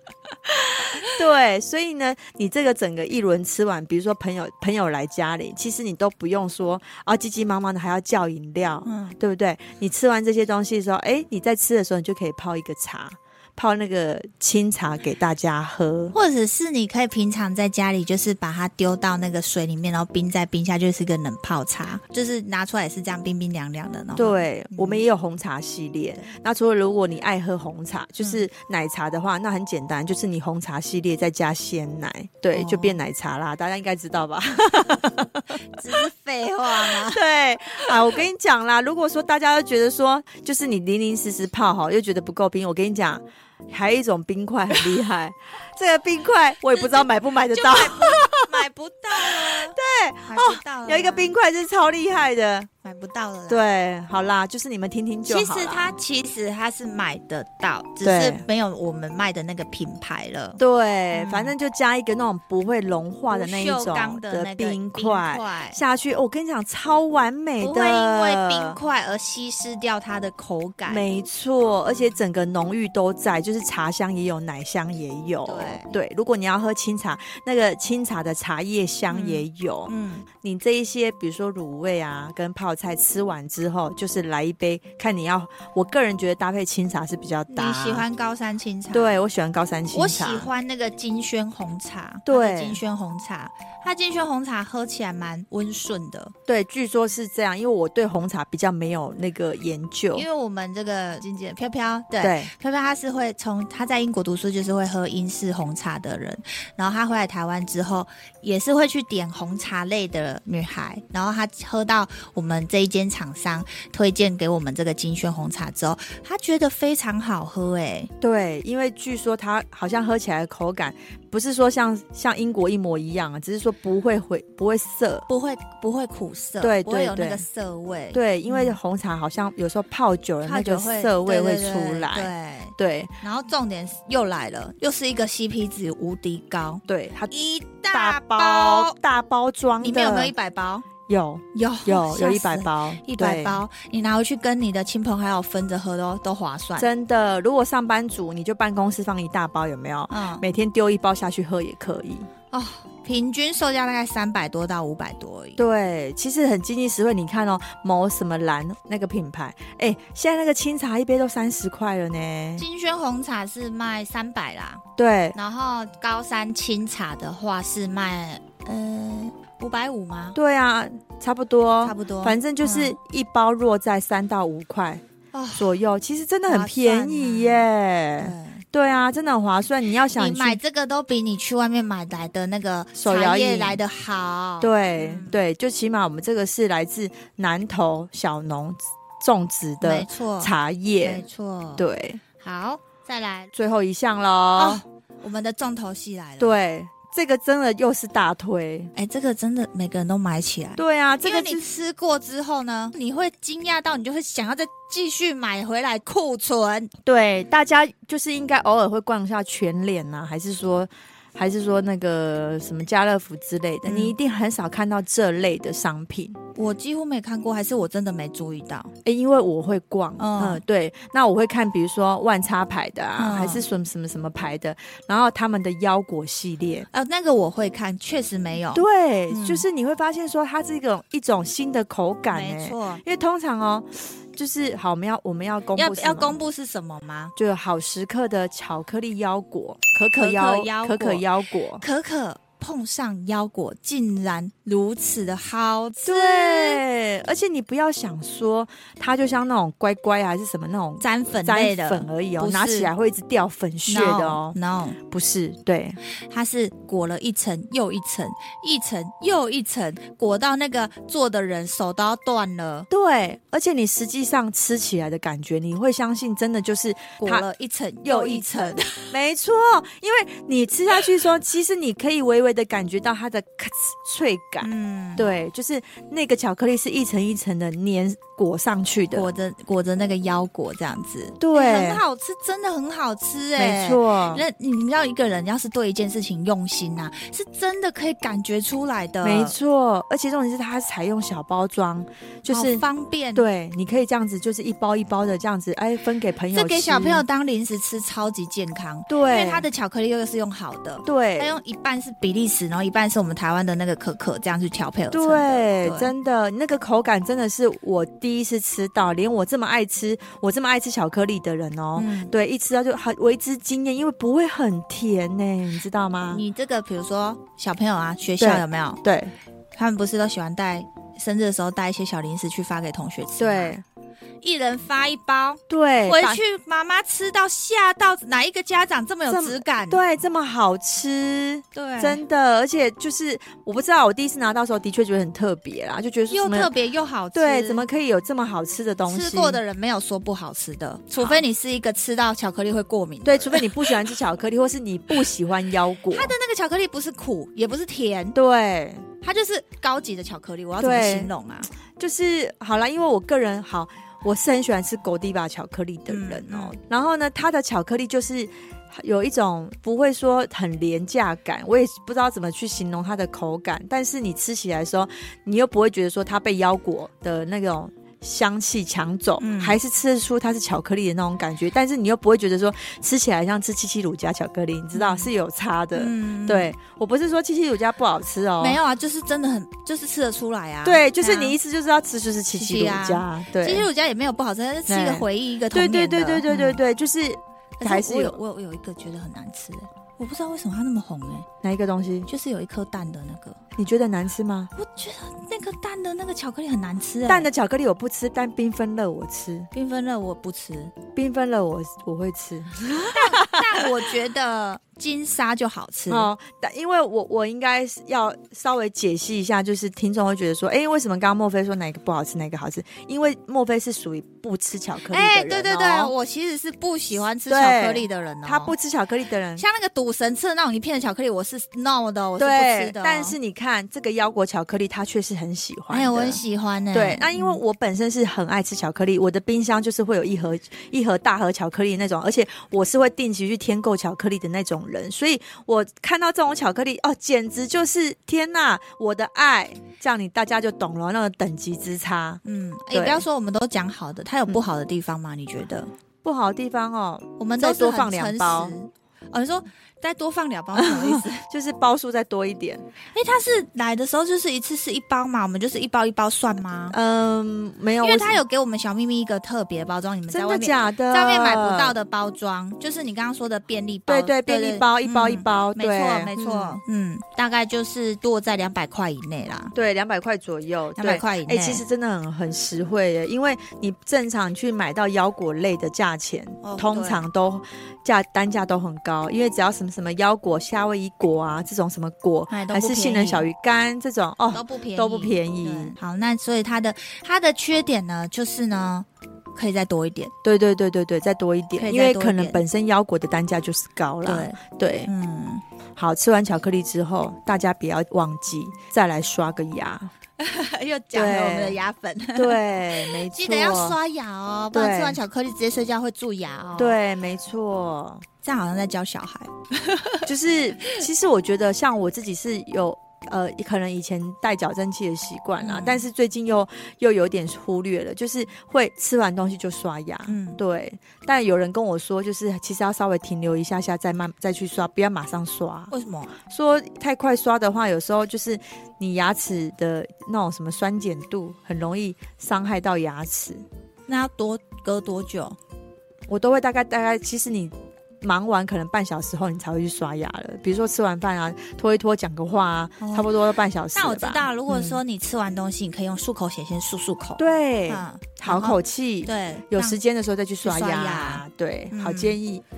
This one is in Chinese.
对，所以呢，你这个整个一轮吃完，比如说朋友朋友来家里，其实你都不用说啊，急急忙忙的还要叫饮料，嗯，对不对？你吃完这些东西的时候，哎，你在吃的时候，你就可以泡一个茶，泡那个清茶给大家喝。或者是你可以平常在家里，就是把它丢到那个水里面，然后冰在冰下，就是一个冷泡茶，就是拿出来也是这样冰冰凉凉的。然哦后，对、嗯我们也有红茶系列。那除了如果你爱喝红茶，就是奶茶的话，那很简单，就是你红茶系列再加鲜奶，对，哦就变奶茶啦。大家应该知道吧？只是废话吗？ 对啊，我跟你讲啦，如果说大家都觉得说，就是你零零时时泡好，又觉得不够冰，我跟你讲。还有一种冰块很厉 害，这个冰块我也不知道买不买得就到。买不买不到了，对，哦买不到了啦有一个冰块是超厉害的。买不到了啦。对，好啦，就是你们听听就其好实啦它其实它是买得到，只对是没有我们卖的那个品牌了。对，嗯反正就加一个那种不会融化的那一不锈种钢的那个冰块，下去、哦我跟你讲，超完美的，不会因为冰块而稀释掉它的口感。没错，而且整个浓郁都在，就是茶香也有，奶香也有。对如果你要喝清茶，那个清茶的茶叶香也有。嗯，你这一些，比如说卤味啊，跟泡菜吃完之后，就是来一杯，看你要。我个人觉得搭配清茶是比较搭。你喜？欢高山清茶？，对，我喜欢高山清茶。我喜。欢那个金萱红茶。对它的金萱红茶，它金萱红茶喝起来蛮温顺的，对，据说是这样，因为我对红茶比较没有那个研究因。为我们这个经纪人飘飘，对。对，飘飘她是会从她在英国读书，就是会喝英式红茶的人，然后她回来台湾之后，也是会去点红茶类的女孩，然后她喝到我们这一间厂商推荐给我们这个金萱红茶之后，她觉得非常好喝、欸，对，因为据说它好像喝起来的口感不是说像像英国一模一样啊，只是说不会回不会涩。不会不会苦涩，对不会有对那个对涩味，，对，因为嗯红茶好像有时候泡久了，它那就个会涩味对会对出对来。对，对然后重点是又来了，又是一个 CP 值无敌高，对，它一大大包大包装的，里面有没有一百包？有有有有一百。吓死包，一百对。包，你拿回去跟你的亲朋好友分着喝都都划算。真的，如果上班族，你就办公室放一大包，有没有？嗯，每天丢一包下去喝也可以。平均售价大概三百多到五百多而已。对，其实很经济实惠。你看哦，某什么蓝那个品牌，哎，现在那个清茶一杯都三十块了呢。金萱红茶是卖三百啦，对然后高山清茶的话是卖呃五百五吗？对啊，差不多，差不多，嗯反正就是一包落在三到五块哦左右，其实真的很划算啊便宜耶。嗯对啊，真的很划算。你要想你买去这个都比你去外面买来的那个手摇茶叶饮来的好。对嗯对，就起码我们这个是来自南投小农种植没的错，茶没叶。错。，对，好，再来最后一项喽。哦，我们的重头戏来了。，对，这个真的又是大推。哎，这个真的每个人都买起来。对啊，这因个为就你是吃过之后呢，你会惊讶到，你就会想要再继续买回来库存。嗯对大家就是应该偶尔会逛一下全脸呐、还是说？还是说那个什么家乐福之类的，嗯你一定很少看到这类的商品。我几乎没看过，还是我真的没注意到。诶，因为我会逛，嗯嗯，对，那我会看，比如说万叉牌的啊，嗯还是什么什么什么牌的，然后他们的腰果系列，呃，那个我会看，确实没有。对，嗯就是你会发现说它是一种一种新的口感、欸，没，错。因为通常哦，就是好，我们要我们要公布要什么要公布是什么吗？就好时刻的巧克力腰果、可可可腰可腰、可可果腰果，可可碰上腰果，竟然如此的好吃。对，而且你不要想说它就像那种乖乖啊还是什么那种沾粉类的沾粉而已哦不，是拿起来会一直掉粉屑的哦 No，, no 不是，对它是裹了一层又一层，一层又一层，裹到那个做的人手都要断了，对，而且你实际上吃起来的感觉，你会相信真的就是裹它了一层又又一一层层。没错，因为你吃下去的时候，其实你可以微微的感觉到它的咔哧脆感。嗯，对，就是那个巧克力是一层一层的粘裹上去的，裹着裹着那个腰果这样子，对欸很好吃，真的很好吃哎、没。错，那你要一个人要是对一件事情用心呐、是真的可以感觉出来的，没，错。而且重点是它采用小包装，就是好方便。，对，你可以这样子，就是一包一包的这样子，哎，分给朋友吃，这给小朋友当零食吃超级健康，因对，为它的巧克力又是用好的，它对用一半是比利时，然后一半是我们台湾的那个可可，这样去调配而成的。对对，真的那个口感真的是我第一次吃到，连我这么爱吃我这么爱吃巧克力的人哦，嗯，对，一吃到就很为之惊艳，因为不会很甜呢、你知道吗？你这个比如说小朋友啊，学校啊对有没有？对他们不是都喜欢带生日的时候带一些小零食去发给同学吃？对，一人发一包，对，回把去妈妈吃到吓到，哪一个家长这么这有么质感？对这么好吃。对，真的，而且就是我不知道，我第一次拿到的时候的确觉得很特别啦，就觉得说又怎么特别又好吃，对，怎么可以有这么好吃的东西？吃过的人没有说不好吃的，除非你是一个吃到巧克力会过敏的对，人。除非你不喜欢吃巧克力，或是你不喜欢腰果。它的那个巧克力不是苦，也不是甜，对，它就是高级的巧克力。我要怎么对形容啊？就是好啦，因为我个人好，我是很喜欢吃狗地吧巧克力的人哦、嗯然后呢，它的巧克力就是有一种不会说很廉价感，我也不知道怎么去形容它的口感，但是你吃起来的时候，你又不会觉得说它被腰果的那种。香气抢走，嗯还是吃得出它是巧克力的那种感觉，但是你又不会觉得说吃起来像吃七七乳加巧克力，你知道、嗯是有差的。嗯，对我不是说七七乳加不好吃哦，没有啊，就是真的很，就是吃得出来啊。对，就是你啊一吃就知道吃就是七七七七乳啊加，对，其实我家也没有不好吃，但是吃一个对回忆，一个童对年对的对对对对嗯对，就是可还是是我有有我有我有一个觉得很难吃，我不知道为什么它那么红哎、哪一个东西就是有一颗蛋的那个，你觉得难吃吗？我觉得那个蛋的那个巧克力很难吃、欸。蛋的巧克力我不吃，但缤纷乐我吃，缤纷乐我不 吃，缤纷乐我我会吃但我觉得金沙就好吃。哦。但因为我我应该是要稍微解析一下，就是听众会觉得说，哎，为什么刚刚莫非说哪个不好吃，哪个好吃？因为莫非是属于不吃巧克力的人、哦，哎、对对对，我其实是不喜欢吃巧对克力的人哦。他不吃巧克力的人。像那个赌神吃的那种一片的巧克力，我是 no 的，我是不对吃，的哦。但是你看这个腰果巧克力，他却是很喜欢的。哎，我很喜欢呢、对，那因为我本身是很爱吃巧克力，我的冰箱就是会有一盒一盒大盒巧克力那种，而且我是会定期去添购巧克力的那种人，所以我看到这种巧克力哦，简直就是天呐，我的爱！这样你大家就懂了那个等级之差。嗯，对也不要说我们都讲好的，它有不好的地方吗？你觉得？不好的地方哦，我们都再是多很放两诚包实。哦，你说再多放两包是什么意思？就是包数再多一点。哎，它是来的时候就是一次是一包嘛，我们就是一包一包算吗？嗯，没有，因为我它有给我们小秘密一个特别包装，你们在真外的面假的？在外面买不到。的包装，就是你刚刚说的便利包，对对，便利包一包一。包，嗯没对错，没错，，嗯，大概就是落在两百块以内啦，对，两百块左右，两对百块以哎、内。其实真的很很实惠耶，因为你正常去买到腰果类的价钱，哦通常都价单价都很高，因为只要什么什么腰果、夏威夷果啊这种什么果，哎都还不是便杏仁宜小鱼干这种哦，都不便宜，都不便宜对好，那所以它的它的缺点呢，就是呢，可以再多一点。对对对对对，再多一可以点，再因为多一可能点本身腰果的单价就是高啦。对，对，嗯，好吃完巧克力之后，大家不要忘记再来刷个 牙。 又讲了我们的牙粉，对，没错，记得要。刷牙哦，不然对吃完巧克力直接睡觉会蛀牙哦。，对，没错。这样好像在教小孩。 就是其实我觉得像我自己是有。呃，可能以前带矫正器的习惯啦，嗯但是最近又又有点忽略了，就是会吃完东西就刷牙。嗯，对，但有人跟我说，就是其实要稍微停留一下下，再慢再去刷，不要马上刷。为什么？说太快刷的话，有时候就是你牙齿的那种什么酸碱度，很容易伤害到牙齿。那要多隔多久？我都会大概大概，其实你忙完可能半小时后你才会去刷牙了。比如说吃完饭啊，拖一拖，讲个话啊，哦差不多半小时了那吧。我知道，如果说你吃完东西，你可以用漱口水先漱漱口，对，嗯，好口气，对，有让时。间的时候再去刷去牙，刷牙对，嗯好建议。